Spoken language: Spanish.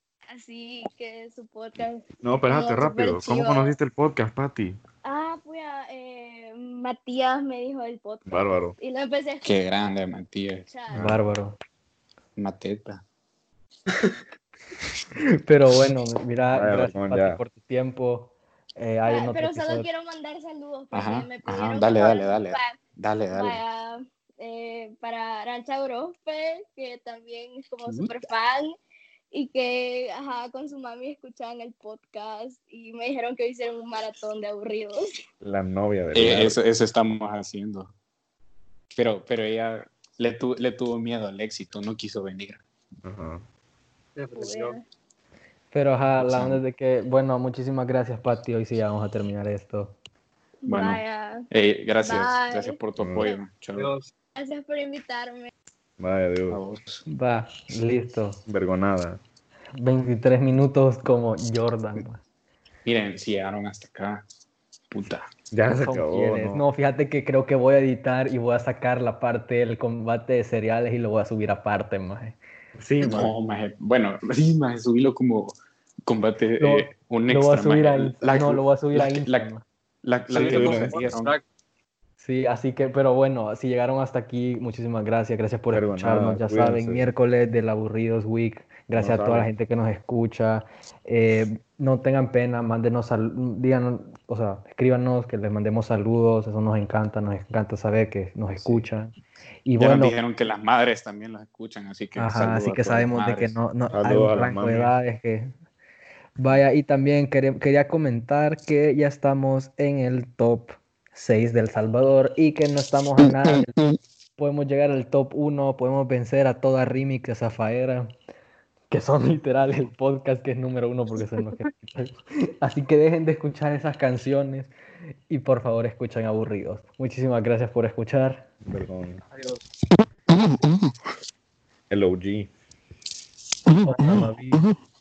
Así que su podcast. No, espérate, No, rápido. súper ¿Cómo chido. conociste el podcast, Pati? Ah, pues ah, eh, Matías me dijo el podcast. Bárbaro. Y lo empecé a Qué grande, Matías. escuchar. Bárbaro. Mateta. Pero bueno, mira, Bárbaro, gracias como Pati, ya. por tu tiempo. Eh, hay Ah, un otro pero solo episodio. quiero mandar saludos porque Ajá, me ajá, pidieron que dale, dale, mandara dale. pa- Dale, dale. Para, eh, para Arancha Orozpe, que también es como súper fan y que ajá, con su mami escuchaban el podcast y me dijeron que hicieron un maratón de aburridos. La novia del Eh, Larry. eso, eso estamos haciendo. Pero, pero ella le, tu- le tuvo miedo al éxito, no quiso venir. Ajá. Depresión. Pues, Pero ajá, la Sí. onda es de que, bueno, muchísimas gracias, Pati. Hoy sí ya vamos a terminar esto. Bueno. Vaya, Eh, gracias, Bye. gracias por tu Mm. apoyo. Chao. Dios. gracias por invitarme. Vaya A Dios. vos. Va, listo. Vergonada. 23 minutos como Jordan. ma. Miren, si llegaron hasta acá, puta. Ya se ¿Cómo acabó. quieres? ¿no? No, fíjate que creo que voy a editar y voy a sacar la parte del combate de cereales y lo voy a subir aparte, maje. Sí, No, maje. Bueno, sí, maje, subilo como combate Lo- eh, un Lo voy a extra. subir maje. a Insta. La- No, lo voy a subir la- a la- Insta. ma. la- la Sí, lo que nos subimos. dieron. Sí, así que, pero bueno, si llegaron hasta aquí, muchísimas gracias. Gracias por Pero nada, escucharnos. Ya cuídense. saben, miércoles del Aburridos Week. Gracias No a toda la saben. gente que nos escucha. Eh, no tengan pena, mándenos sal- díganos, o sea, escríbanos que les mandemos saludos. Eso nos encanta, nos encanta saber que nos escuchan. Y Ya nos bueno, dijeron que las madres también las escuchan, así que Ajá, saludos así a que todas las sabemos de que madres. no, no hay Saludos un a las rango de mamis. edades que vaya. Y también quere- quería comentar que ya estamos en el top 6 del Salvador y que no estamos a nada. del- Podemos llegar al top 1, podemos vencer a toda Remix, a Zafaera, que son literal el podcast que es número uno porque son los que Así que dejen de escuchar esas canciones y por favor escuchen aburridos. Muchísimas gracias por escuchar. Perdón. Adiós. El OG. Ojalá vi-